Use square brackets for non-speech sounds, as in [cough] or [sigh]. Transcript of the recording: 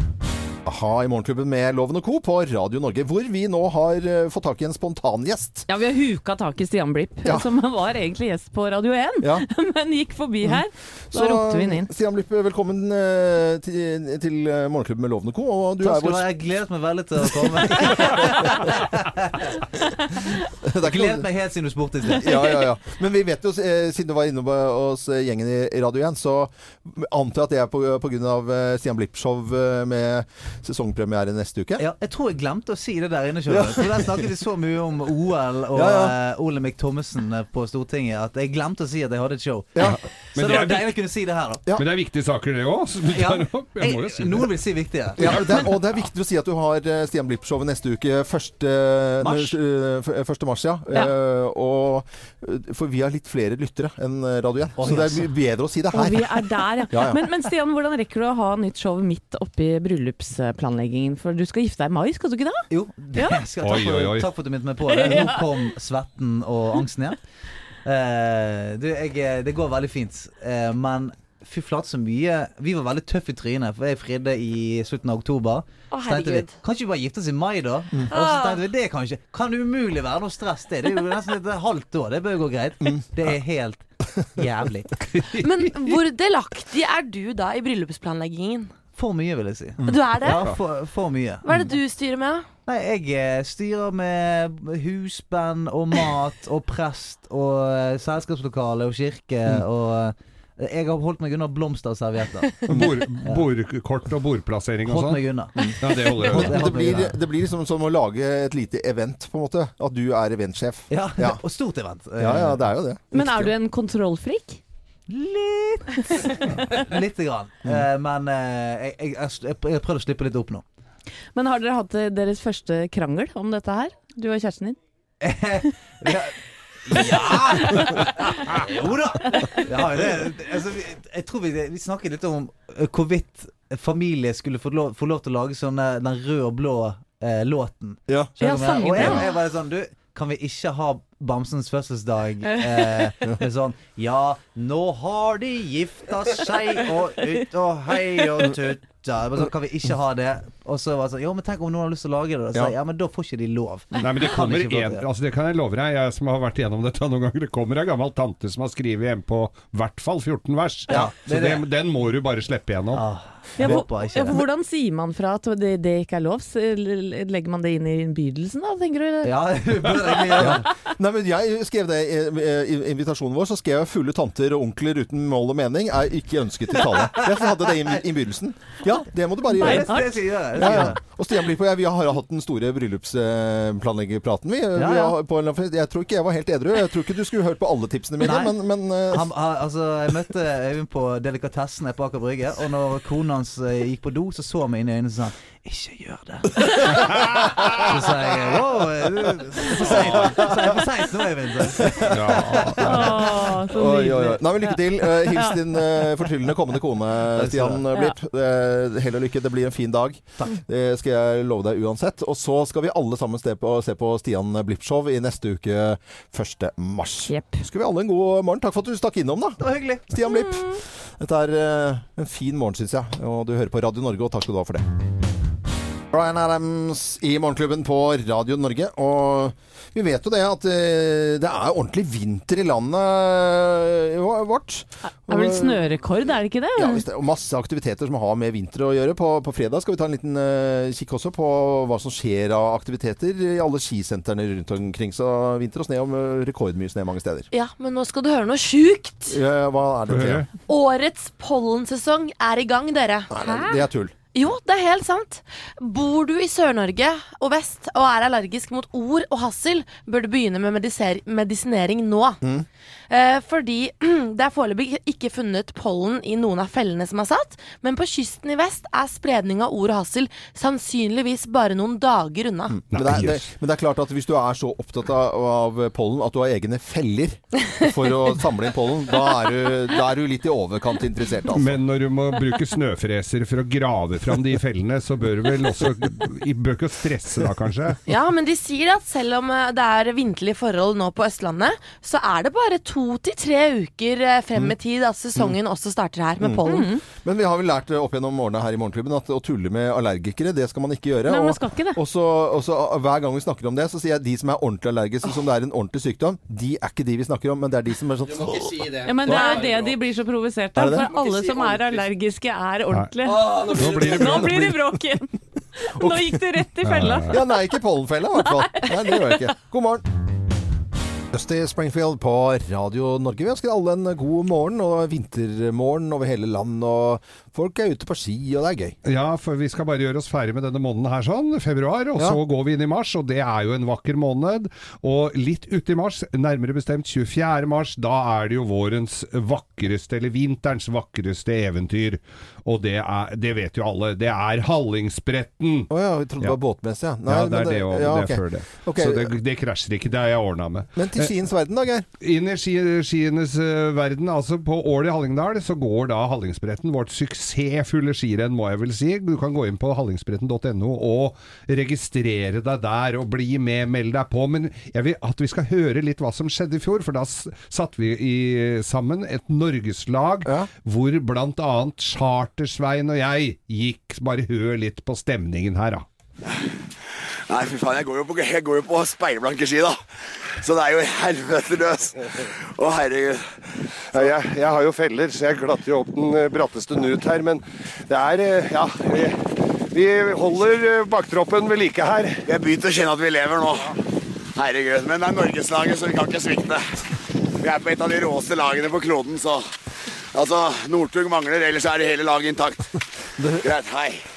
Ha i Morgenklubben med Loven og Co. på Radio Norge, hvor vi nå har eh, fått tak i en spontangjest. Ja, vi har huka tak i Stian Blipp, Ja. som var egentlig gjest på Radio 1, Ja. [laughs] Mm. men gikk forbi her. Da ropte vi han inn. Stian Blipp, velkommen eh, til, til eh, Morgenklubben med Loven og Co. Og du Takk er skal du vår ha. Jeg gledet meg veldig [laughs] til å komme. Det er ikke noe- Gledet meg helt siden du spurte i sted. ja, ja, ja. Men vi vet jo, eh, siden du var inne på- hos eh, gjengen i i Radio 1, så antar jeg at det er på, på grunn av eh, Stian Blipp-show eh, med sesongpremiere neste uke. Ja, jeg tror jeg glemte å si det der inne. skjønner du. For Der snakket vi så mye om OL og Ja, eh, Olemic Thommessen eh, på Stortinget at jeg glemte å si at jeg hadde et show. Så Men det det var er, deilig å kunne si det her, da. Ja. men det er viktige saker, det òg. Ja, Jeg må jo si jeg, det. noen vil si viktige. Ja, det er, og det er viktig å si at du har eh, Stian Blipp-showet neste uke. eh, 1. Mars. mars, ja. Ja. Eh, og, eh, for vi har litt flere lyttere enn eh, Radio 1, så det er mye bedre å si det Og vi her. er der, ja. Ja, ja. Men, men Stian, hvordan rekker du å ha nytt show midt oppi bryllupsplanleggingen? For du skal gifte deg i mai, skal du ikke det? Jo, det Ja. skal, takk, Oi, oi, oi. For, takk for at du minnet meg på det. Nå kom svetten og angsten igjen. Eh, du, jeg, eh, det går veldig fint, eh, men fy flate så mye Vi var veldig tøffe i trynet, for jeg fridde i slutten av oktober. Å, Så tenkte vi, herregud. kan ikke vi bare gifte oss i mai, da? Og så tenkte vi, det kan ikke Kan det umulig være noe stress, det? Det er jo nesten et halvt år, det bør jo gå greit. Mm. Det er helt jævlig. Men hvor delaktig er du da i bryllupsplanleggingen? For mye, vil jeg si. Mm. Du er det? Ja, for, for mye. Hva er det du styrer med? da? Nei, jeg eh, styrer med husband og mat og prest og eh, selskapslokale og kirke og eh, Jeg har holdt meg unna blomster og servietter. Bord, bordkort og bordplassering og Holdt sånn. meg unna. Ja, det holder Holdt- jeg. Men jeg [laughs] det holdt meg blir, unna. det blir liksom som å lage et lite event, på en måte. At du er eventsjef. Ja, Ja. og stort event. Eh, Ja, ja, det er jo det. Men er du en kontrollfrik? Litt Lite grann. Mm. Eh, men eh, jeg, jeg, jeg, jeg prøver å slippe litt opp nå. Men har dere hatt eh, deres første krangel om dette her? Du og kjæresten din? Ja! Jo da! Ja, det, altså, vi- jeg tror vi, vi snakket litt om eh, hvorvidt familie skulle få lov, få lov til å lage sånne den røde og blå eh, låten. Ja. Skjønner Ja, du hva jeg mener? sangen, Og ja. jeg, jeg var litt sånn Du, kan vi ikke ha Bamsens [laughs] fødselsdag eh, med sånn Ja, nå har de gifta seg, og ut og hei og tutt nekta. Jeg bare sånn, kan vi ikke ha det? Og så var det sånn Jo, men tenk om noen har lyst til å lage det? Da, så, Ja. jeg, ja, men da får ikke de lov. Nei, men det Kan kommer ikke få en, det. altså det kan jeg love deg, jeg som har vært igjennom dette noen ganger. Det kommer ei gammel tante som har skrevet hjem på hvert fall 14 vers. Ja, så det er den- den må du bare slippe gjennom. Ja, hvor, ja, for hvordan sier man fra at det, det ikke er lov? Så Legger man det inn i innbydelsen da, tenker du? [laughs] Ja. Nei, men jeg skrev det i eh, i invitasjonen vår, så skrev jeg 'fulle tanter og onkler uten mål og mening er ikke ønsket i tale'. Jeg hadde det i innby- innbydelsen. Ja, det må du bare Nei, gjøre. det skal jeg si, ja, det skal Ja, jeg ja. gjøre. Og Stian blir på jeg, Vi har hatt den store bryllupsplanleggerpraten, vi. Ja, vi ja. har, på en, eller annen fest. jeg tror ikke jeg var helt edru. Jeg tror ikke du skulle hørt på alle tipsene mine, Nei. men, men eh, Han, han, altså, jeg møtte Øyvind på Delikatessen her på Aker Brygge, og når kona hans eh, gikk på do, så så han meg inn i øynene og sa han, 'ikke gjør det'. [laughs] så sa jeg wow, er du- det er for seint. Så er jeg for seint nå, Øyvind. Å, så Oi, oi, oi. nydelig. Nei, men Lykke til. Eh, hils din uh, fortryllende kommende kone, Takk skal Stian du ha. Blipp. Eh, hell og lykke. Det blir en fin dag. Det skal jeg love deg uansett. Og så skal vi alle sammen se på, se på Stian Blipp-show i neste uke 1. mars. Yep. Skal vi alle en god morgen. Takk for at du stakk innom, da. Det var hyggelig. Mm. Stian Blipp. Dette er eh, en fin morgen, syns jeg. Og du hører på Radio Norge, og takk skal du ha for det. Bryan Adams i Morgenklubben på Radio Norge. Og vi vet jo det at eh, det er ordentlig vinter i landet eh, vårt. Det er vel snørekord, er det ikke det? Ja, visst det. og masse aktiviteter som har med vinter å gjøre. På, på fredag skal vi ta en liten eh, kikk også på hva som skjer av aktiviteter i alle skisentrene rundt omkring. Så vinter og snø, og eh, rekordmye snø mange steder. Ja, men nå skal du høre noe sjukt. Ja, hva er det? Thea? Årets pollensesong er i gang, dere. Det er tull. Jo, det er helt sant. Bor du i Sør-Norge og vest og er allergisk mot or og hassel, bør du begynne med mediser- medisinering nå. Mm. Eh, fordi [clears throat] det er foreløpig ikke funnet pollen i noen av fellene som er satt, men på kysten i vest er spredning av or og hassel sannsynligvis bare noen dager unna. Men det, er, det, men det er klart at hvis du er så opptatt av, av pollen at du har egne feller for å samle inn pollen, da er du, da er du litt i overkant interessert. Altså. Men når du må bruke snøfreser for å grave fram de fellene, så bør du vel også I bør ikke å stresse da, kanskje? [laughs] Ja, men de sier at selv om eh, det er vinterlige forhold nå på Østlandet, så er det bare to til tre uker eh, frem i tid at sesongen også starter her med Mm. pollen. Men vi har vel lært eh, opp gjennom årene her i Morgenklubben at å tulle med allergikere, det skal man ikke gjøre. Nei, man Og- skal ikke det. Og så, og så hver gang vi snakker om det, så sier jeg at de som er ordentlig allergiske, som det er en ordentlig sykdom, de er ikke de vi snakker om, men det er de som er sånn Ja, men det er det de blir så provosert Er av. det det? For alle som er allergiske, er ordentlige. Nei. Å, nå blir det bråk. Nå blir det bråk igjen! [laughs] Nå gikk det rett i fella. Ja, nei, ikke pollenfella i hvert fall. Nei, det gjør jeg ikke. God morgen. Dusty Springfield på Radio Norge. Vi ønsker alle en god morgen og vintermorgen over hele land. Og folk er ute på ski, og det er gøy. Ja, for vi skal bare gjøre oss ferdig med denne måneden her sånn, februar, og Ja. så går vi inn i mars, og det er jo en vakker måned. Og litt ute i mars, nærmere bestemt 24. mars, da er det jo vårens vakreste, eller vinterens vakreste eventyr. Og det, er, det vet jo alle, det er Hallingsbretten. Å ja, vi trodde det var båtmesse, ja. Nei, ja, det men er det det- òg. ja, Det ok. er før det. Ok. Så det, det krasjer ikke, det har jeg ordna med. Men til Eh, skiens verden, da, Geir. inn i ski, skienes eh, verden, altså på Ål i Hallingdal, så går da Hallingsbretten, vårt suksessfulle skirenn, må jeg vel si. Du kan gå inn på hallingsbretten.no og registrere deg der, og bli med, meld deg på. Men jeg vil at vi skal høre litt hva som skjedde i fjor, for da s- satte vi i, sammen et norgeslag hvor blant annet Chartersvein og jeg gikk. Bare hør litt på stemningen her, da. Nei, fy faen, jeg går jo på, jeg går jo på speilblanke ski, da. Så det er jo helvete løs. Å, herregud. Jeg, jeg har jo feller, så jeg glatter jo opp den eh, bratteste nut her, men det er eh, Ja. Vi, vi holder eh, baktroppen ved like her. Jeg begynte å kjenne at vi lever nå. Herregud. Men det er Norgeslaget, så vi kan ikke svikte. Vi er på et av de råeste lagene på kloden, så Altså, Northug mangler, ellers er det hele laget intakt. Greit. Hei.